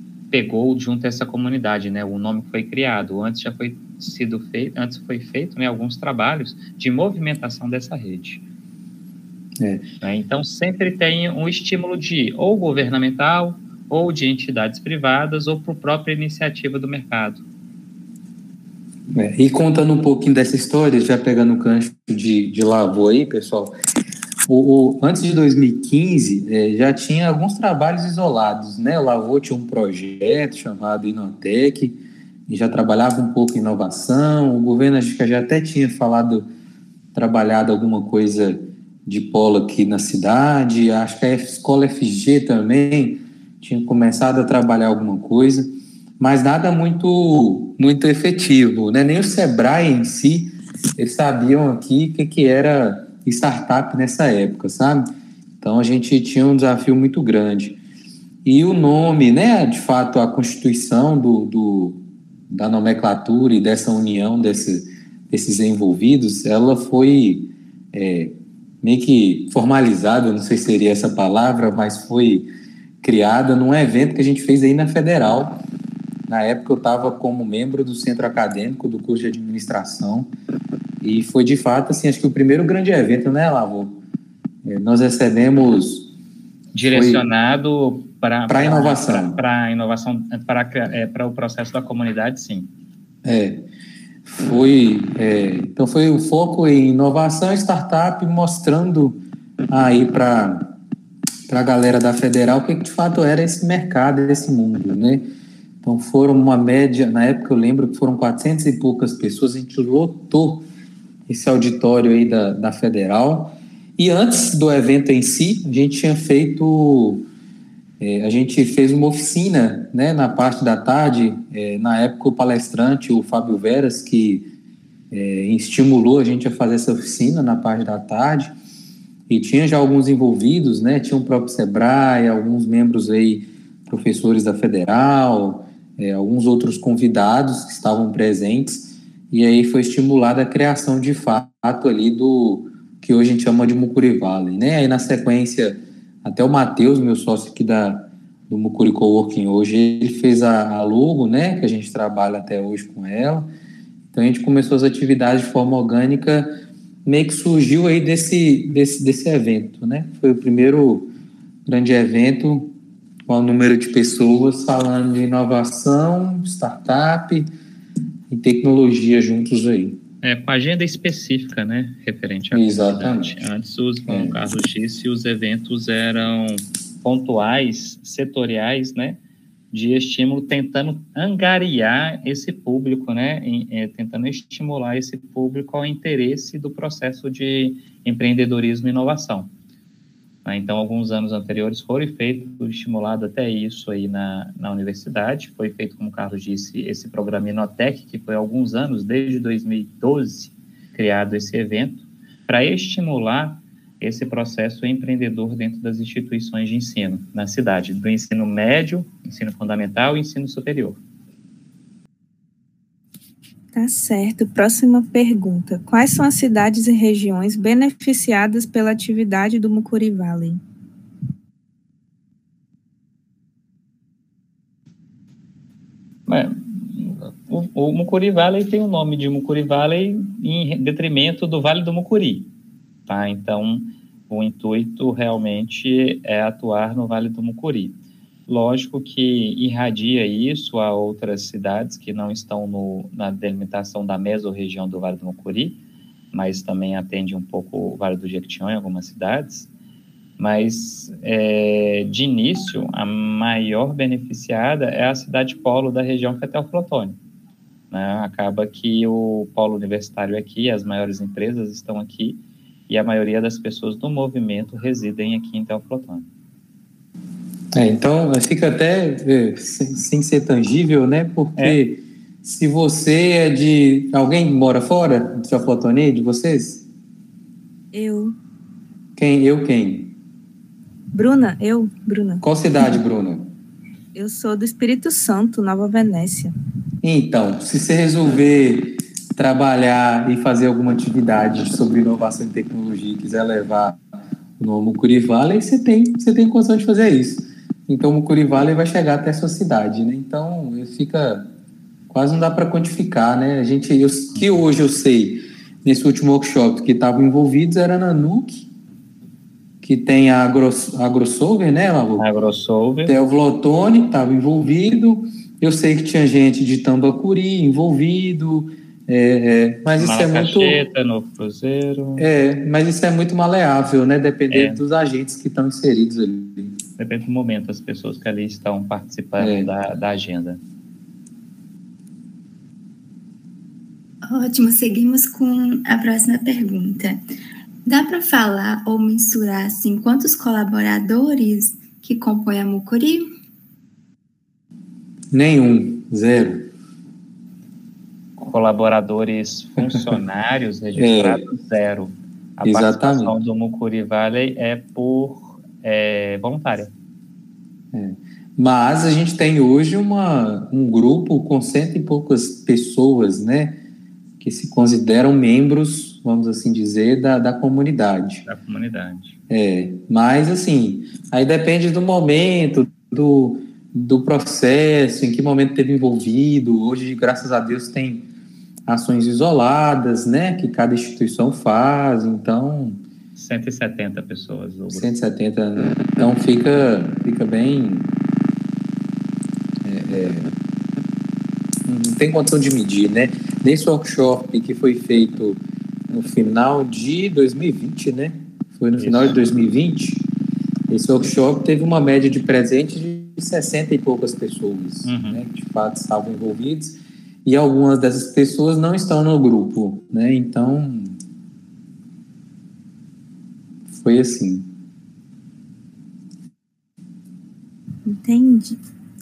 pegou junto a essa comunidade, né? O nome que foi criado. Antes já foi sido feito, antes foi feito, né, alguns trabalhos de movimentação dessa rede. É. Né, então sempre tem um estímulo de ou governamental ou de entidades privadas ou por própria iniciativa do mercado. É, e contando um pouquinho dessa história, já pegando o gancho de, de Lavô aí, pessoal, o, o, antes de 2015, é, já tinha alguns trabalhos isolados, né? O Lavô tinha um projeto chamado Inotec, e já trabalhava um pouco em inovação. O governo acho que já até tinha falado, trabalhado alguma coisa de polo aqui na cidade. Acho que a escola FG também tinha começado a trabalhar alguma coisa, mas nada muito muito efetivo, né? Nem o Sebrae em si, eles sabiam aqui o que, que era startup nessa época, sabe? Então a gente tinha um desafio muito grande. E o nome, né, de fato, a constituição do, do da nomenclatura e dessa união desse, desses envolvidos, ela foi é, meio que formalizada, não sei se seria essa palavra, mas foi criada num evento que a gente fez aí na Federal. Na época eu estava como membro do centro acadêmico do curso de administração e foi de fato, assim, acho que o primeiro grande evento, né, Lavo? É, nós recebemos. Direcionado para a inovação. Para a inovação, para é, o processo da comunidade, sim. É. foi, é, então foi o foco em inovação startup, mostrando aí para a galera da Federal o que de fato era esse mercado, esse mundo, né? Então foram uma média, na época eu lembro que foram 400 e poucas pessoas, a gente lotou esse auditório aí da, da Federal. E antes do evento em si, a gente tinha feito, é, a gente fez uma oficina, né, na parte da tarde, é, na época o palestrante, o Fábio Veras, que é, estimulou a gente a fazer essa oficina na parte da tarde, e tinha já alguns envolvidos, né, tinha o próprio Sebrae, alguns membros aí, professores da Federal, é, alguns outros convidados que estavam presentes, e aí foi estimulada a criação de fato ali do que hoje a gente chama de Mucuri Valley, né? Aí na sequência, até o Matheus, meu sócio aqui da, do Mucuri Coworking hoje, ele fez a, a logo, né? Que a gente trabalha até hoje com ela. Então a gente começou as atividades de forma orgânica, meio que surgiu aí desse, desse, desse evento, né? Foi o primeiro grande evento com o número de pessoas falando de inovação, startup e tecnologia juntos aí. É, com agenda específica, né, referente à Exatamente. Comunidade. Antes, os, como é. o Carlos disse, os eventos eram pontuais, setoriais, né, de estímulo, tentando angariar esse público, né, em, é, tentando estimular esse público ao interesse do processo de empreendedorismo e inovação. Né? Então, alguns anos anteriores foi feito, estimulado até isso aí na, na universidade. Foi feito, como o Carlos disse, esse programa Inotec, que foi há alguns anos, desde 2012, criado esse evento, para estimular esse processo empreendedor dentro das instituições de ensino na cidade, do ensino médio, ensino fundamental e ensino superior. Tá certo. Próxima pergunta. Quais são as cidades e regiões beneficiadas pela atividade do Mucuri Valley? É, o, o Mucuri Valley tem o nome de Mucuri Valley em detrimento do Vale do Mucuri, tá? Então, o intuito realmente é atuar no Vale do Mucuri. Lógico que irradia isso a outras cidades que não estão no, na delimitação da mesorregião do Vale do Mucuri, mas também atende um pouco o Vale do Jequitinhonha, algumas cidades. Mas, é, de início, a maior beneficiada é a cidade polo da região que é Teoflotone. Né? Acaba que o polo universitário aqui, as maiores empresas estão aqui, e a maioria das pessoas do movimento residem aqui em Teoflotone. É, então fica até é, sem, sem, ser tangível, né? Porque é. se você é de. Alguém mora fora de Teoflotone, de vocês? Eu. Quem? Eu quem? Bruna, eu, Bruna. Qual cidade, Bruna? Eu sou do Espírito Santo, Nova Venécia. Então, se você resolver trabalhar e fazer alguma atividade sobre inovação e tecnologia e quiser levar o nome Curivale, você tem, você tem condição de fazer isso. Então, o Mucuri Valley vai chegar até a sua cidade, né? Então, fica quase não dá para quantificar, né? A gente, eu, que hoje eu sei nesse último workshop que estavam envolvidos era na Nuke, que tem a AgroSolver, né, Lalu? AgroSolver. Tem o Vlotone, estava envolvido. Eu sei que tinha gente de Tambacuri envolvido. É, é, mas isso é muito. no Cruzeiro. É, mas isso é muito maleável, né? Dependendo é. dos agentes que estão inseridos ali. Depende do momento, as pessoas que ali estão participando é. da, da agenda. Ótimo, seguimos com a próxima pergunta. Dá para falar ou mensurar assim quantos colaboradores que compõem a Mucuri? Nenhum, zero colaboradores funcionários registrados, é, zero. A exatamente. participação do Mucuri Valley é por é, voluntária. É. Mas a gente tem hoje uma, um grupo com cento e poucas pessoas, né? Que se consideram membros, vamos assim dizer, da, da comunidade. Da comunidade. É, mas assim, aí depende do momento, do, do processo, em que momento teve envolvido. Hoje, graças a Deus, tem ações isoladas, né, que cada instituição faz, então... 170 pessoas. 170, né? então fica, fica bem... É, é, não tem condição de medir, né? nesse workshop que foi feito no final de 2020, né? Foi no Isso. final de 2020. Esse workshop teve uma média de presentes de 60 e poucas pessoas, uhum. né, que de fato estavam envolvidas, e algumas dessas pessoas não estão no grupo, né? Então foi assim. Entendi.